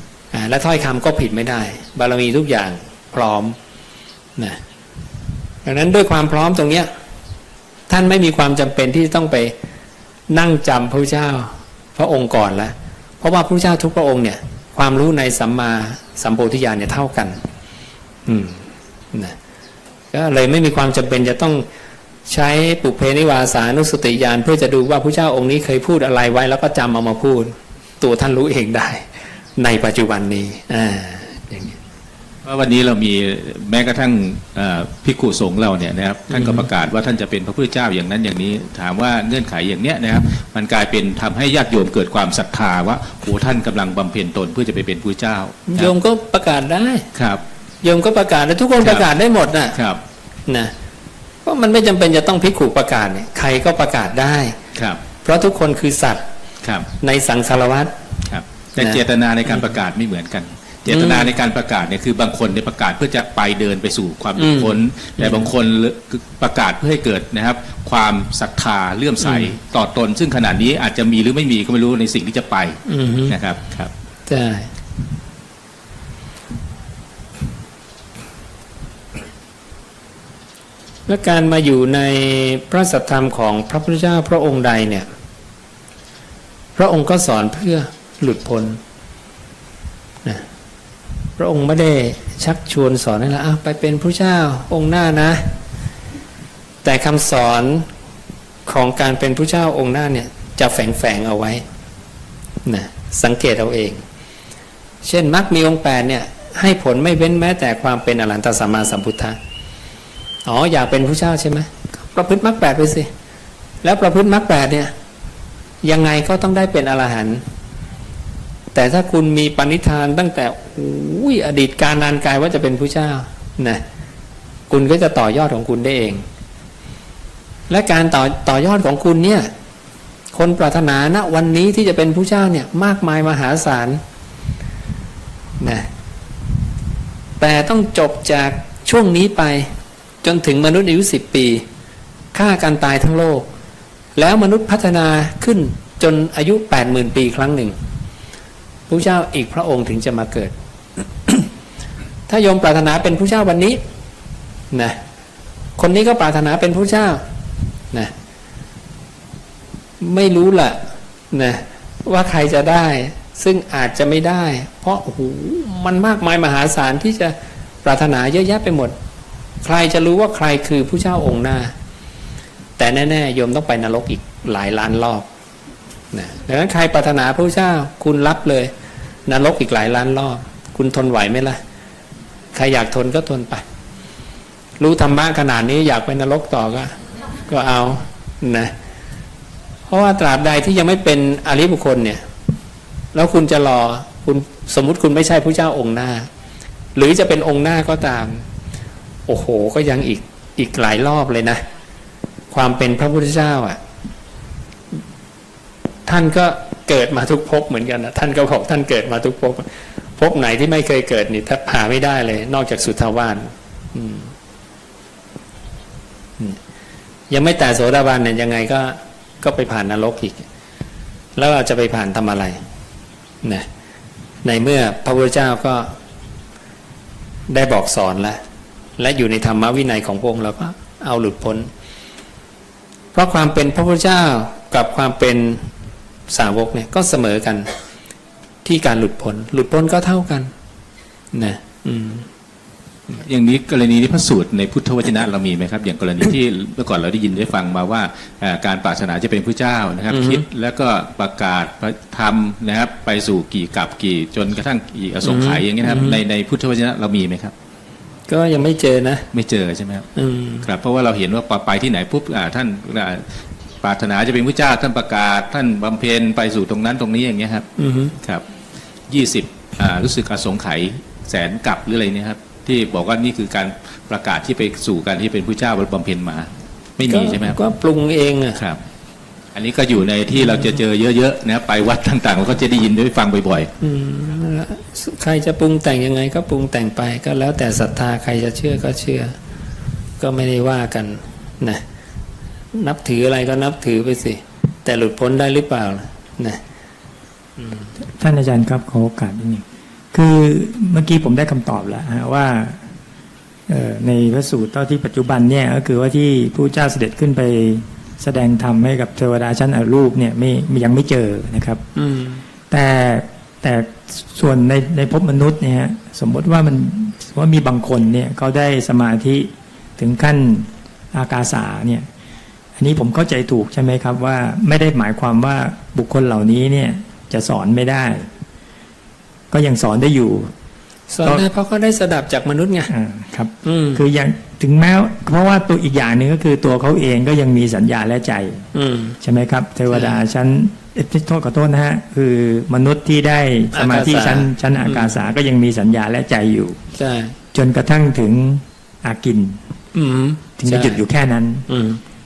และถ้อยคำก็ผิดไม่ได้ บารมีทุกอย่างพร้อมนะดังนั้นด้วยความพร้อมตรงเนี้ยท่านไม่มีความจำเป็นที่ต้องไปนั่งจำพระเจ้าพระองค์ก่อนละเพราะว่าพระเจ้าทุกพระองค์เนี่ย ความรู้ในสัมมาสัมโพธิญาณเนี่ยเท่ากัน อืมนะก็เลยไม่มีความจำเป็นจะต้อง ใช้ปุเพนิวาสานุสติญาณเพื่อจะดูว่าพระเจ้าองค์นี้เคยพูดอะไรไว้ แล้วก็จำเอามาพูด ตัวท่านรู้เองได้ ในปัจจุบันนี้อ่าอย่างนี้เพราะวันนี้เรามีแม้กระทั่งเอ่อพิกขุสงฆ์เราเนี่ยนะครับท่านก็ประกาศว่าท่านจะเป็นพระพุทธเจ้าอย่างนั้นอย่างนี้ ถามว่าเงื่อนไขอย่างเนี้ยนะครับ มันกลายเป็นทำให้ญาติโยมเกิดความศรัทธาว่าโอ้ท่านกำลังบำเพ็ญตนเพื่อจะไปเป็นพระเจ้า โยมก็ประกาศได้ครับ โยมก็ประกาศและทุกคนครับประกาศได้หมดน่ะครับนะเพราะ มันไม่จำเป็นจะต้องพิกขุประกาศเนี่ยใครก็ประกาศได้ครับ เพราะทุกคนคือสัตว์ครับ ในสังสารวัฏครับแต่นะเจตนาในการประกาศไม่เหมือนกัน เจตนาในการประกาศเนี่ยคือบางคนเนี่ยประกาศเพื่อจะไปเดินไปสู่ความหลุดพ้นแต่บางคนประกาศเพื่อให้เกิดนะครับ ความศรัทธาเลื่อมใสต่อตน ซึ่งขนาดนี้อาจจะมีหรือไม่มีก็ไม่รู้ในสิ่งที่จะไปอือฮึนะครับครับใช่ และการมาอยู่ในพระสัทธรรมของพระพุทธเจ้าพระองค์ใดเนี่ย พระองค์ก็สอนเพื่อหลุดพ้นนะพระองค์ไม่ได้ชักชวนสอนให้เราอะไปเป็นพระเจ้าองค์หน้านะ แต่คำสอนของการเป็นพระเจ้าองค์หน้าเนี่ยจะแฝงแฝงๆเอาไว้นะสังเกตเอาเอง เช่นมรรคมีองค์แปดเนี่ยให้ผลไม่เว้นแม้แต่ความเป็นอรหันตสัมมาสัมพุทธะ อ๋ออยากเป็นผู้เจ้าใช่ไหมประพฤติมรรคแปดไปสิ แล้วประพฤติมรรคแปดเนี่ย ยังไงก็ต้องได้เป็นอรหันต์แต่ถ้าคุณมีปณิธานตั้งแต่อุ้ยอดีตการนานกายว่าจะเป็นผู้เจ้านะคุณก็จะต่อยอดของคุณได้เอง และการต่อต่อยอดของคุณเนี่ย คนปรารถนาณวันนี้ที่จะเป็นผู้เจ้าเนี่ย มากมายมหาศาลนะแต่ต้องจบจากช่วงนี้ไป จนถึงมนุษย์อายุสิบปีฆ่ากันตายทั้งโลก แล้วมนุษย์พัฒนาขึ้นจนอายุแปดหมื่นปีครั้งหนึ่งผู้เจ้าอีกพระองค์ถึงจะมาเกิด ถ้าโยมปรารถนาเป็นผู้เจ้าวันนี้นะคนนี้ก็ปรารถนาเป็นผู้เจ้านะไม่รู้ล่ะนะว่าใครจะได้ ซึ่งอาจจะไม่ได้ เพราะโอ้โหมันมากมายมหาศาลที่จะปรารถนาเยอะแยะไปหมด ใครจะรู้ว่าใครคือผู้เจ้าองค์หน้า แต่แน่ๆโยมต้องไปนรกอีกหลายล้านรอบนะดังนั้นใครปรารถนาพระเจ้าคุณรับเลย นรกอีกหลายล้านรอบ คุณทนไหวไหมล่ะ ใครอยากทนก็ทนไป รู้ธรรมะขนาดนี้อยากไปนรกต่อก็ ก็เอานะเพราะว่าตราบใดที่ยังไม่เป็นอริบุคคลเนี่ย แล้วคุณจะรอคุณสมมุติคุณไม่ใช่พระเจ้าองค์หน้า หรือจะเป็นองค์หน้าก็ตาม โอ้โหก็ยังอีกอีกหลายรอบเลยนะ ความเป็นพระพุทธเจ้าอะ ท่านก็เกิดมาทุกภพเหมือนกันนะท่านก็บอกท่านเกิดมาทุกภพภพไหนที่ไม่เคยเกิดนี่ถ้าหาไม่ได้เลย นอกจากสุทธาวาสยังไม่แต่โสดาบันเนี่ยยังไงก็ก็ไปผ่านนรกอีก แล้วเราจะไปผ่านทำอะไรนะในเมื่อพระพุทธเจ้าก็ได้บอกสอนแล้ว และอยู่ในธรรมวินัยของพระองค์เราก็เอาหลุดพ้น เพราะความเป็นพระพุทธเจ้ากับความเป็นสาวกเนี่ยก็เสมอกันที่การหลุดพ้น หลุดพ้นก็เท่ากันนะอืมอย่างนี้กรณีนี้พระสูตรในพุทธวจนะเรามีไหมครับ อย่างกรณีที่เมื่อก่อนเราได้ยินได้ฟังมาว่าเอ่อการปรารถนาจะเป็นพระเจ้านะครับอือฮึคิดแล้วก็ประกาศพระธรรมนะครับ ไปสู่กี่กับกี่จนกระทั่งกี่อสงไขยอย่างเงี้ยนะครับในในพุทธวจนะเรามีไหมครับ ก็ยังไม่เจอนะ ไม่เจอใช่ไหมครับอืมครับ เพราะว่าเราเห็นว่าพอไปที่ไหนปุ๊บอ่าท่านอ่าปรารถนาจะเป็นพระเจ้าท่านประกาศ ท่านบำเพ็ญไปสู่ตรงนั้นตรงนี้อย่างเงี้ยครับอือฮึครับยี่สิบอ่ารู้สึกอสงไขยแสนกับหรืออะไรเนี่ยครับ ที่บอกว่านี่คือการประกาศที่ไปสู่การที่เป็นพระเจ้าบำเพ็ญมา ไม่มีใช่ไหมครับก็ปรุงเองอะครับ อันนี้ก็อยู่ในที่เราจะเจอเยอะๆนะไปวัดต่างๆเราก็จะได้ยินได้ฟังบ่อยอืมนั่นแหละใครจะปรุงแต่งยังไงก็ปรุงแต่งไปก็แล้วแต่ศรัทธาใครจะเชื่อก็เชื่อ ก็ไม่ได้ว่ากันนะนับถืออะไรก็นับถือไปสิ แต่หลุดพ้นได้หรือเปล่าล่ะนะท่านอาจารย์ครับขอโอกาสนิดหนึงคือเมื่อกี้ผมได้คำตอบแล้วฮะว่าเอ่อในพระสูตรตอนที่ปัจจุบันเนี่ยก็คือว่าที่พระเจ้าเสด็จขึ้นไป แสดงธรรมให้กับเทวดาชั้นอรูปเนี่ยไม่ยังไม่เจอนะครับอืมแต่แต่ส่วนในในภพมนุษย์เนี่ยฮะสมมติว่ามันว่ามีบางคนเนี่ยเขาได้สมาธิถึงขั้นอากาสาเนี่ยอันนี้ผมเข้าใจถูกใช่ไหมครับว่าไม่ได้หมายความว่าบุคคลเหล่านี้เนี่ยจะสอนไม่ได้ ก็ยังสอนได้อยู่สอนได้เพราะเขาได้สดับจากมนุษย์ไงอ่าครับ อืมคือยัง ถึงแม้เพราะว่าตัวอีกอย่างหนึ่งก็คือตัวเขาเองก็ยังมีสัญญาและใจอืมใช่ไหมครับ เทวดาชั้นเอ๊ะโทษขอโทษนะฮะคือมนุษย์ที่ได้สมาธิอากาสาชั้นชั้นอากาสาก็ยังมีสัญญาและใจอยู่ใช่จนกระทั่งถึงอากินอืมถึงจะหยุดอยู่แค่นั้นอืม